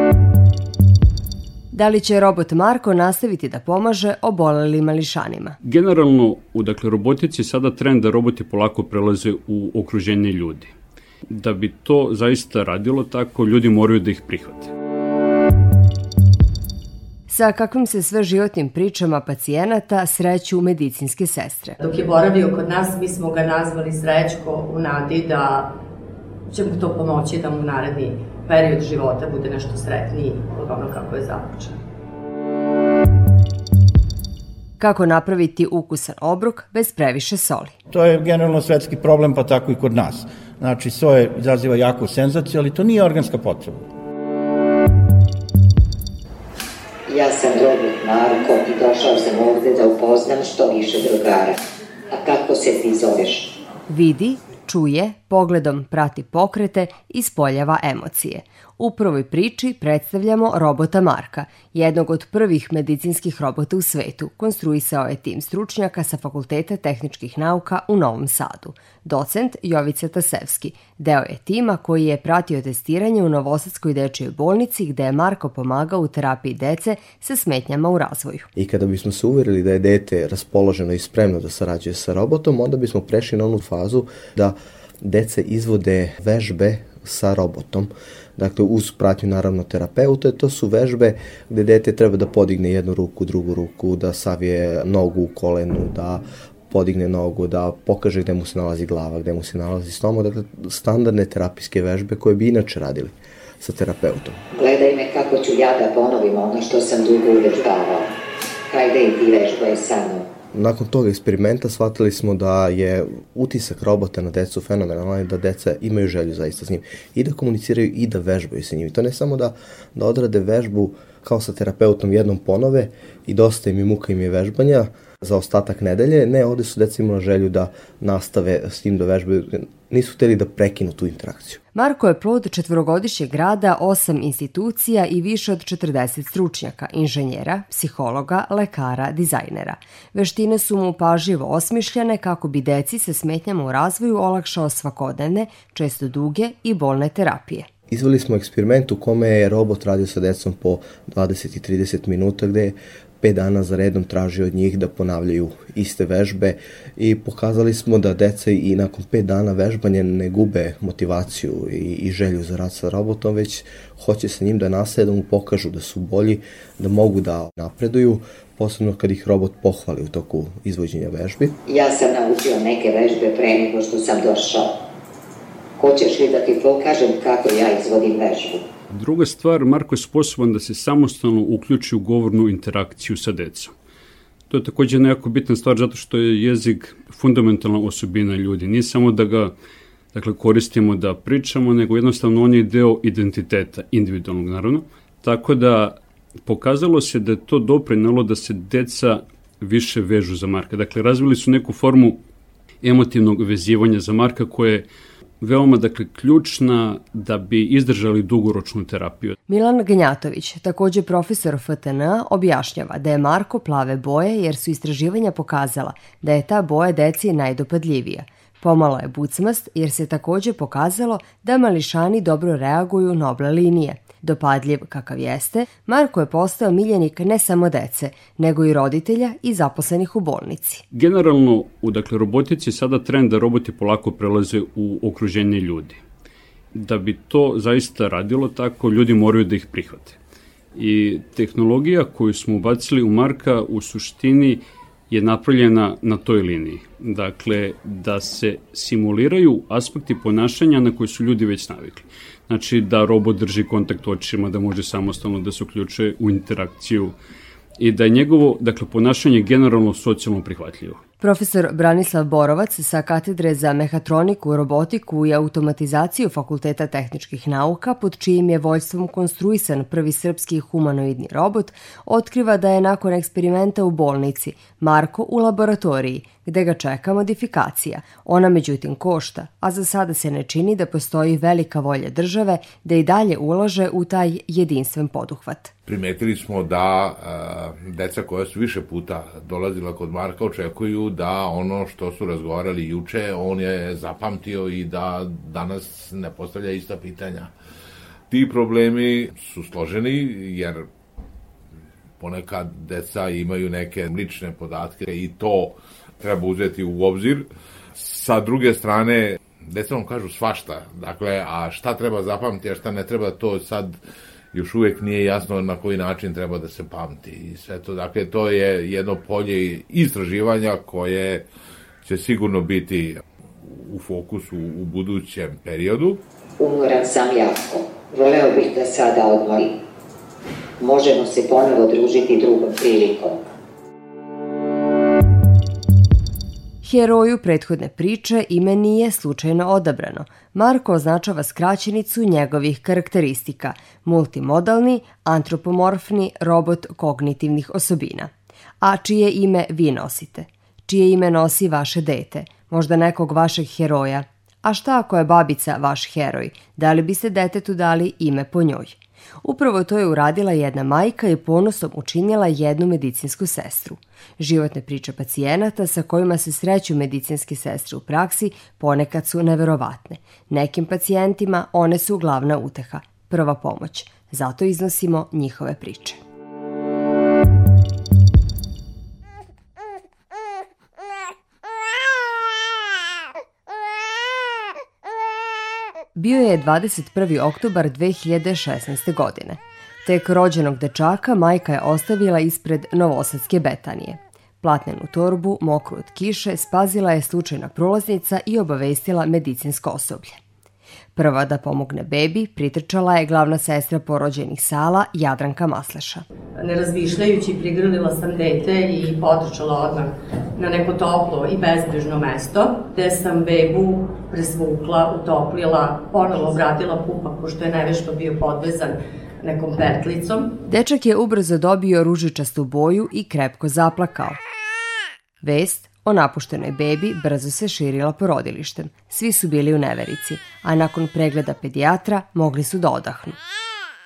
Da li će robot Marko nastaviti da pomaže obolelim mališanima? Generalno, u dakle, robotici je sada trend da roboti polako prelaze u okruženje ljudi. Da bi to zaista radilo tako, ljudi moraju da ih prihvate sa kakvim se sve životnim pričama pacijenata sreću medicinske sestre. Dok je boravio kod nas, mi smo ga nazvali Srećko u nadi da će mu to pomoći da mu naredni period života bude nešto sretniji od ono kako je započeo. Kako napraviti ukusan obrok bez previše soli? To je generalno svetski problem, pa tako i kod nas. Znači, soje izaziva jaku senzaciju, ali to nije organska potreba. Ja sam robot Marko i došao sam ovde da upoznam što više drugara. A kako se ti zoveš? Vidi, čuje, pogledom prati pokrete i spoljava emocije – U prvoj priči predstavljamo robota Marka, jednog od prvih medicinskih robota u svetu. Konstruisao je tim stručnjaka sa Fakulteta tehničkih nauka u Novom Sadu. Docent Jovica Tasevski deo je tima koji je pratio testiranje u Novosadskoj dečijoj bolnici gde je Marko pomagao u terapiji dece sa smetnjama u razvoju. I kada bismo se uverili da je dete raspoloženo i spremno da sarađuje sa robotom, onda bismo prešli na onu fazu da dece izvode vežbe sa robotom dakle uz pratnju naravno terapeuta, to su vežbe gde dete treba da podigne jednu ruku, drugu ruku, da savije nogu u kolenu, da podigne nogu, da pokaže gde mu se nalazi glava, gde mu se nalazi stoma, dakle standardne terapijske vežbe koje bi inače radili sa terapeutom. Gledaj me kako ću ja da ponovim ono što sam dugo uvežbavao. Hajde i ti vežbaj sa mnom. Nakon tog eksperimenta shvatili smo da je utisak robota na decu fenomenalan i da deca imaju želju zaista s njim i da komuniciraju i da vežbaju sa njim. I to ne samo da, da odrade vežbu kao sa terapeutom jednom ponove i dosta im i muka im je vežbanja za ostatak nedelje. Ne, ovde su deca imala želju da nastave s njim da vežbaju nisu hteli da prekinu tu interakciju. Marko je plod četvorogodišnjeg rada osam institucija i više od 40 stručnjaka, inženjera, psihologa, lekara, dizajnera. Veštine su mu pažljivo osmišljene kako bi deci sa smetnjama u razvoju olakšao svakodnevne, često duge i bolne terapije. Izveli smo eksperiment u kome je robot radio sa decom po 20 i 30 minuta gde je pet dana za redom traži od njih da ponavljaju iste vežbe i pokazali smo da deca i nakon pet dana vežbanja ne gube motivaciju i, i želju za rad sa robotom, već hoće sa njim da nasede, da mu pokažu da su bolji, da mogu da napreduju, posebno kad ih robot pohvali u toku izvođenja vežbi. Ja sam naučio neke vežbe pre nego što sam došao. Hoćeš li da ti pokažem kako ja izvodim vežbu? Druga stvar, Marko je sposoban da se samostalno uključi u govornu interakciju sa decom. To je takođe nekako bitna stvar zato što je jezik fundamentalna osobina ljudi. Nije samo da ga dakle, koristimo da pričamo, nego jednostavno on je deo identiteta, individualnog naravno. Tako da pokazalo se da je to doprinalo da se deca više vežu za Marka. Dakle, razvili su neku formu emotivnog vezivanja za Marka koje veoma dakle ključna da bi izdržali dugoročnu terapiju. Milan Gnjatović, takođe profesor FTN, objašnjava da je Marko plave boje jer su istraživanja pokazala da je ta boja deci najdopadljivija. Pomalo je bucmast jer se takođe pokazalo da mališani dobro reaguju na oble linije – Dopadljiv kakav jeste, Marko je postao miljenik ne samo dece, nego i roditelja i zaposlenih u bolnici. Generalno, u dakle, robotici sada trend da roboti polako prelaze u okruženje ljudi. Da bi to zaista radilo tako, ljudi moraju da ih prihvate. I tehnologija koju smo ubacili u Marka u suštini je napravljena na toj liniji. Dakle, da se simuliraju aspekti ponašanja na koje su ljudi već navikli. Znači da robot drži kontakt očima, da može samostalno da se uključuje u interakciju i da je njegovo dakle, ponašanje generalno socijalno prihvatljivo. Profesor Branislav Borovac sa katedre za mehatroniku, robotiku i automatizaciju Fakulteta tehničkih nauka, pod čijim je voljstvom konstruisan prvi srpski humanoidni robot, otkriva da je nakon eksperimenta u bolnici Marko u laboratoriji gde ga čeka modifikacija. Ona međutim košta, a za sada se ne čini da postoji velika volja države da i dalje ulaže u taj jedinstven poduhvat. Primetili smo da a, deca koja su više puta dolazila kod Marka očekuju da ono što su razgovarali juče on je zapamtio i da danas ne postavlja ista pitanja. Ti problemi su složeni jer ponekad deca imaju neke lične podatke i to treba uzeti u obzir. Sa druge strane, deca vam kažu svašta, dakle, a šta treba zapamtiti, a šta ne treba, to sad još uvek nije jasno na koji način treba da se pamti i sve to. Dakle, to je jedno polje istraživanja koje će sigurno biti u fokusu u budućem periodu. Umoran sam jako. Voleo bih da sada odmorim. Možemo se ponovo družiti drugom prilikom. Heroju prethodne priče ime nije slučajno odabrano. Marko označava skraćenicu njegovih karakteristika, multimodalni, antropomorfni robot kognitivnih osobina. A čije ime vi nosite? Čije ime nosi vaše dete? Možda nekog vašeg heroja? A šta ako je babica vaš heroj? Da li biste detetu dali ime po njoj? Upravo to je uradila jedna majka i ponosom učinila jednu medicinsku sestru. Životne priče pacijenata sa kojima se sreću medicinske sestre u praksi ponekad su neverovatne. Nekim pacijentima one su glavna uteha, prva pomoć. Zato iznosimo njihove priče. Bio je 21. oktobar 2016. godine. Tek rođenog dečaka majka je ostavila ispred Novosadske Betanije. Platnenu torbu, mokru od kiše, spazila je slučajna prolaznica i obavestila medicinsko osoblje. Prva da pomogne bebi pritrčala je glavna sestra porođenih sala Jadranka Masleša. Ne razmišljajući prigrlila sam dete i potrčala odmah na neko toplo i bezbrižno mesto, gde sam bebu presvukla, utoplila, ponovo vratila pupak, pošto je nevešto bio podvezan nekom pertlicom. Dečak je ubrzo dobio ružičastu boju i krepko zaplakao. Vest o napuštenoj bebi brzo se širila porodilištem. Svi su bili u neverici, a nakon pregleda pedijatra mogli su da odahnu.